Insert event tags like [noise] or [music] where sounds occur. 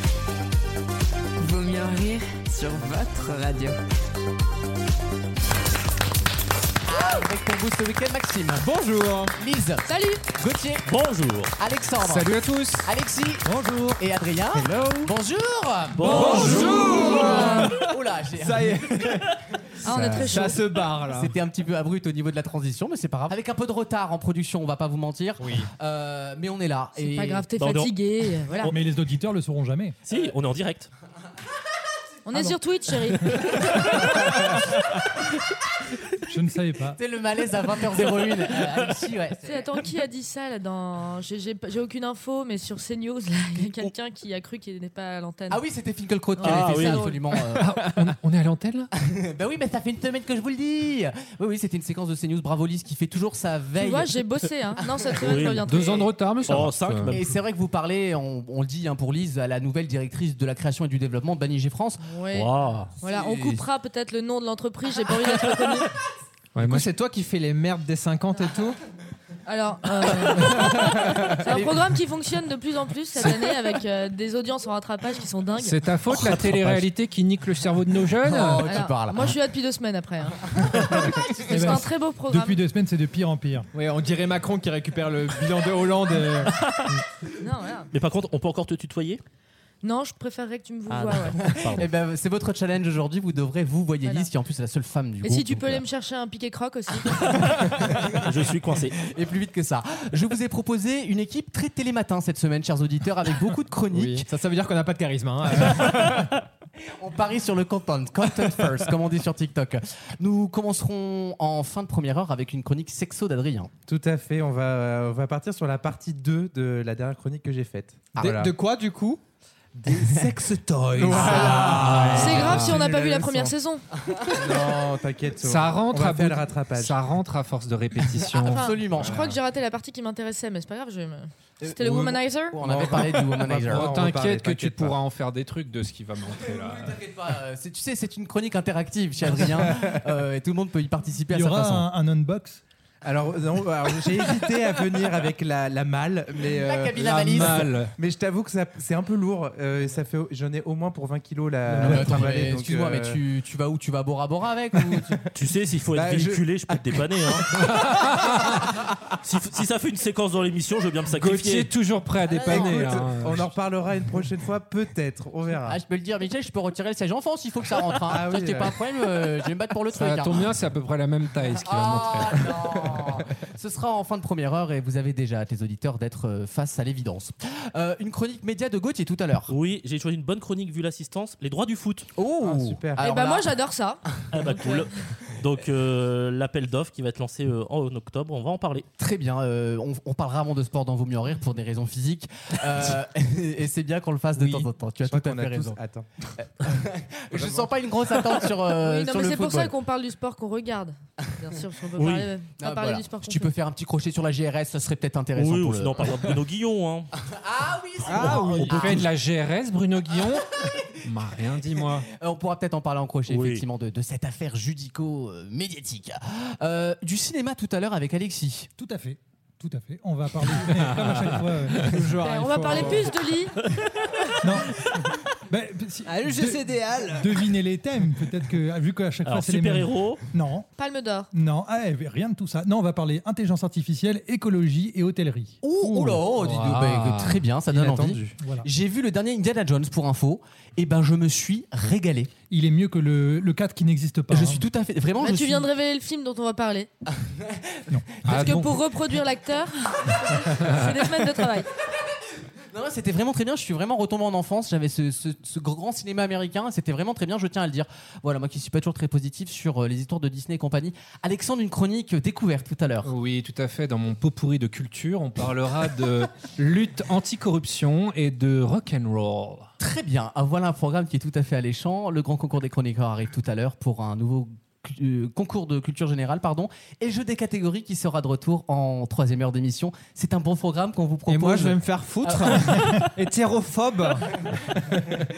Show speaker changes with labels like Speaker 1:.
Speaker 1: Vaut mieux en rire sur votre radio.
Speaker 2: Avec pour vous ce week-end, Maxime,
Speaker 3: Bonjour
Speaker 2: Lise,
Speaker 4: Salut
Speaker 2: Gauthier,
Speaker 3: Bonjour
Speaker 2: Alexandre,
Speaker 3: Salut à tous
Speaker 2: Alexis
Speaker 3: Bonjour
Speaker 2: et Adrien.
Speaker 3: Hello
Speaker 2: Bonjour
Speaker 3: Bonjour
Speaker 2: Oula, j'ai-
Speaker 3: Ça y est,
Speaker 4: Ah, on est très chaud.
Speaker 3: ça se barre là
Speaker 2: C'était un petit peu abrupt au niveau de la transition, mais c'est pas grave. Avec un peu de retard en production, on va pas vous mentir. Euh, mais on est là.
Speaker 4: C'est
Speaker 2: Et-
Speaker 4: pas grave, t'es
Speaker 5: Bon, non.
Speaker 4: fatigué. euh, Voilà.
Speaker 6: Mais les auditeurs le sauront jamais.
Speaker 5: Si, on est en direct.
Speaker 4: On est sur Twitch, chérie.
Speaker 6: Je ne savais pas.
Speaker 2: [laughs] C'est le malaise à 20h01. Euh, Alexis, ouais.
Speaker 4: Tu sais, Attends, qui a dit ça là dans... J'ai- J'ai j'ai aucune info, mais sur CNews, là, il y a quelqu'un qui a cru qu'il n'est pas à l'antenne.
Speaker 2: Ah oui, c'était Finkelkraut qui
Speaker 5: Ah
Speaker 2: avait fait
Speaker 5: oui.
Speaker 2: ça, absolument. euh,
Speaker 4: Ah,
Speaker 3: On est à l'antenne
Speaker 2: [laughs]
Speaker 3: là
Speaker 2: bah oui, mais ça fait une semaine que je vous le dis. Oui, oui, c'était une séquence de CNews Bravo Lise qui fait toujours sa
Speaker 4: Tu
Speaker 2: veille.
Speaker 4: vois, j'ai bossé. Hein. Non, ça te
Speaker 5: Oui.
Speaker 4: revient.
Speaker 3: Deux ans de retard, mais ça
Speaker 5: Oh,
Speaker 3: va.
Speaker 5: cinq,
Speaker 3: Ça-
Speaker 5: même.
Speaker 2: Et c'est vrai que vous parlez, on, on le dit hein, pour Lise, à la nouvelle directrice de la création et du développement de Banigé France.
Speaker 4: Ouais.
Speaker 5: Waouh.
Speaker 4: Voilà, on coupera peut-être le nom de l'entreprise, j'ai pas envie d'être reconnu.
Speaker 3: Ouais, moi,
Speaker 7: c'est toi qui fais les merdes des 50 et tout
Speaker 4: Alors,
Speaker 2: [laughs]
Speaker 4: euh, c'est un programme qui fonctionne de plus en plus cette année avec euh, des audiences en rattrapage qui sont dingues.
Speaker 3: c'est ta faute la télé-réalité qui nique le cerveau de nos jeunes
Speaker 2: Oh, tu
Speaker 4: Alors,
Speaker 2: parles.
Speaker 4: Moi, je suis là depuis deux semaines
Speaker 2: [laughs]
Speaker 4: après. hein.
Speaker 6: Eh
Speaker 4: [laughs] C'est
Speaker 6: ben,
Speaker 4: un très beau programme.
Speaker 6: depuis deux semaines, c'est de pire en pire.
Speaker 7: Ouais, on dirait Macron qui récupère le bilan de Hollande. euh. et-
Speaker 4: Non, voilà.
Speaker 5: Mais par contre, on peut encore te tutoyer
Speaker 4: Non, je préférerais que tu me
Speaker 5: Ah,
Speaker 4: vois. ouais.
Speaker 2: Eh ben, c'est votre challenge aujourd'hui. Vous devrez vous voyez
Speaker 4: Voilà.
Speaker 2: Lise, qui est en plus la seule femme du
Speaker 4: Et
Speaker 2: groupe.
Speaker 4: si tu
Speaker 2: donc,
Speaker 4: peux
Speaker 2: euh,
Speaker 4: aller me chercher un piquet croc aussi.
Speaker 2: Ah.
Speaker 5: Je suis coincé.
Speaker 2: Et plus vite que ça. Je vous ai proposé une équipe très télématin cette semaine, chers auditeurs, avec beaucoup de chroniques.
Speaker 7: Oui. Ça, ça veut dire qu'on n'a pas de charisme. hein.
Speaker 2: [laughs] On parie sur le content, content first, comme on dit sur TikTok. Nous commencerons en fin de première heure avec une chronique sexo d'Adrien.
Speaker 8: Tout à fait, on va, on va partir sur la partie 2 de la dernière chronique que j'ai faite.
Speaker 2: Ah,
Speaker 7: de,
Speaker 2: voilà.
Speaker 7: de quoi, du coup
Speaker 2: [laughs]
Speaker 8: Des sex toys.
Speaker 2: Ah.
Speaker 4: C'est grave si on n'a pas
Speaker 8: la
Speaker 4: vu la
Speaker 8: leçon.
Speaker 4: première saison.
Speaker 8: Non, t'inquiète.
Speaker 3: Ça rentre
Speaker 8: on va
Speaker 3: à
Speaker 8: faire
Speaker 3: bout-
Speaker 8: le rattrapage.
Speaker 3: Ça rentre à force de répétition.
Speaker 4: Enfin,
Speaker 2: Absolument. Euh,
Speaker 4: Je crois que j'ai raté la partie qui m'intéressait, mais c'est pas grave. je me- C'était le
Speaker 8: oui,
Speaker 4: womanizer
Speaker 2: On avait parlé du womanizer.
Speaker 8: va-
Speaker 3: Oh,
Speaker 8: on reparler,
Speaker 3: T'inquiète que tu
Speaker 8: t'inquiète pas.
Speaker 3: pourras en faire des trucs de ce qui va montrer là.
Speaker 2: T'inquiète pas, euh, c'est- tu sais, c'est une chronique interactive chez
Speaker 7: [laughs]
Speaker 2: Adrien euh, et tout le monde peut y participer à
Speaker 6: Il y
Speaker 2: sa
Speaker 6: aura
Speaker 2: façon.
Speaker 6: un, un unbox.
Speaker 8: Alors, non, alors,
Speaker 2: [laughs]
Speaker 8: j'ai hésité à venir avec la, la malle, mais,
Speaker 2: La
Speaker 8: euh,
Speaker 2: cabine à
Speaker 3: La
Speaker 2: valise.
Speaker 3: malle.
Speaker 8: mais je t'avoue que ça- c'est un peu lourd. euh, ça fait, j'en ai au moins pour 20 kilos la.
Speaker 2: Non, mais
Speaker 8: la
Speaker 2: attends,
Speaker 8: trimballée,
Speaker 2: mais
Speaker 8: donc,
Speaker 2: excuse-moi,
Speaker 8: euh,
Speaker 2: mais tu, tu vas où Tu vas à Bora Bora avec ou tu-
Speaker 5: Tu sais, s'il faut être
Speaker 8: Bah, je-
Speaker 5: véhiculé, je... peux te dépanner. hein. si, si ça fait une séquence dans l'émission, je veux bien me
Speaker 3: Gauthier
Speaker 5: sacrifier.
Speaker 3: toujours
Speaker 4: Ah,
Speaker 3: prêt à dépanner.
Speaker 8: Ah, écoute,
Speaker 3: hein.
Speaker 8: On en reparlera une prochaine fois, peut-être. On verra.
Speaker 2: Ah, je peux le dire, Michel, je peux retirer le siège enfant s'il faut que ça rentre. Hein.
Speaker 8: Ah
Speaker 2: ça,
Speaker 8: oui,
Speaker 2: c'est
Speaker 8: ouais.
Speaker 2: pas un problème, euh, je vais me battre pour le truc.
Speaker 3: Ça
Speaker 2: hein.
Speaker 3: tombe bien, c'est à peu près la même taille ce qu'il va montrer.
Speaker 2: Ah non Ce sera en fin de première heure et vous avez déjà hâte, les auditeurs, d'être euh, face à l'évidence. Euh, une chronique média de Gauthier tout à l'heure.
Speaker 5: Oui, j'ai choisi une bonne chronique vu l'assistance. Les droits du foot.
Speaker 2: Oh
Speaker 8: Ah, super.
Speaker 4: Et
Speaker 2: Alors
Speaker 4: bah,
Speaker 2: là,
Speaker 4: moi, j'adore ça.
Speaker 5: Ah bah cool. Donc euh, l'appel d'offres qui va être lancé euh, en octobre, on va en parler.
Speaker 2: Très bien, euh, on, on parle rarement de sport dans Vaut mieux en rire pour des raisons physiques. Euh, [laughs] et et c'est bien qu'on le fasse de
Speaker 8: Oui.
Speaker 2: temps en temps. Tu
Speaker 8: Je
Speaker 2: as
Speaker 8: crois
Speaker 2: tout à
Speaker 8: qu'on
Speaker 2: fait
Speaker 8: a tous
Speaker 2: raison.
Speaker 8: hâte, hein.
Speaker 2: [laughs] Je sens pas une grosse attente sur, euh,
Speaker 4: Oui, non,
Speaker 2: sur
Speaker 4: mais
Speaker 2: le
Speaker 4: c'est pour
Speaker 2: football.
Speaker 4: ça qu'on parle du sport qu'on regarde. Bien sûr, parce qu'on peut
Speaker 5: Oui.
Speaker 4: parler, pas
Speaker 2: Ah,
Speaker 4: parler
Speaker 2: voilà.
Speaker 4: du sport qu'on
Speaker 2: tu
Speaker 4: fait.
Speaker 2: peux faire un petit crochet sur la GRS, ça serait peut-être intéressant.
Speaker 5: Oui,
Speaker 2: pour
Speaker 5: ou
Speaker 2: le-
Speaker 5: sinon par exemple
Speaker 2: [laughs]
Speaker 5: Bruno Guillon. hein.
Speaker 2: Ah oui, c'est
Speaker 3: Ah
Speaker 2: bon.
Speaker 3: oui,
Speaker 2: On peut-
Speaker 3: il fait de la GRS, Bruno
Speaker 2: [laughs]
Speaker 3: Guillon M'a rien dit, moi.
Speaker 2: Euh, On pourra peut-être en parler en crochet,
Speaker 5: Oui.
Speaker 2: effectivement, de, de cette affaire judico-médiatique. Euh, du cinéma tout à l'heure avec Alexis.
Speaker 6: Tout à fait. Tout à fait. On va parler. Comme à chaque fois. euh,
Speaker 2: [laughs]
Speaker 4: Ben,
Speaker 2: hein,
Speaker 4: on va parler plus de lit. Ah,
Speaker 6: Non. [laughs] Bah, si-
Speaker 7: Ah,
Speaker 6: de- Devinez les thèmes. Peut-être que ah, vu qu'à chaque fois
Speaker 5: Alors
Speaker 6: c'est les
Speaker 5: super
Speaker 6: mêmes.
Speaker 5: héros.
Speaker 6: Non.
Speaker 4: Palme d'or.
Speaker 6: Non, ah, eh, rien de tout ça. Non, on va parler intelligence artificielle, écologie et hôtellerie.
Speaker 2: Ouh, là, oh, dis donc, bah, écoute, très bien, ça donne envie.
Speaker 8: Inattendu.
Speaker 6: Voilà.
Speaker 2: J'ai vu le dernier Indiana Jones
Speaker 3: [laughs]
Speaker 2: pour info, et ben je me suis régalé.
Speaker 6: Il est mieux que le, le 4 qui n'existe pas.
Speaker 2: je
Speaker 6: hein.
Speaker 2: suis tout à fait. Vraiment,
Speaker 4: Là,
Speaker 2: je
Speaker 4: Bah, tu
Speaker 2: suis-
Speaker 4: viens de révéler le film dont on
Speaker 2: [laughs]
Speaker 4: va parler.
Speaker 3: Ah,
Speaker 4: Parce que
Speaker 3: donc,
Speaker 4: pour reproduire l'acteur, c'est des semaines de travail.
Speaker 2: Non, non, c'était vraiment très bien. Je suis vraiment retombé en enfance. J'avais ce, ce- ce grand cinéma américain. C'était vraiment très bien. Je tiens à le dire. Voilà, moi qui suis pas toujours très positif sur euh, les histoires de Disney et compagnie. Alexandre, une chronique découverte tout à l'heure.
Speaker 3: Oui, tout à fait. Dans mon pot pourri de culture, on parlera de lutte anticorruption et de rock'n'roll.
Speaker 2: Très bien. Ah, voilà un programme qui est tout à fait alléchant. Le grand concours des chroniqueurs arrive tout à l'heure pour un nouveau cl- euh, concours de culture générale, pardon, et jeu des catégories qui sera de retour en troisième heure d'émission. C'est un bon programme qu'on vous propose. Ah,
Speaker 7: Et moi, je vais me faire foutre. [laughs] Hétérophobe.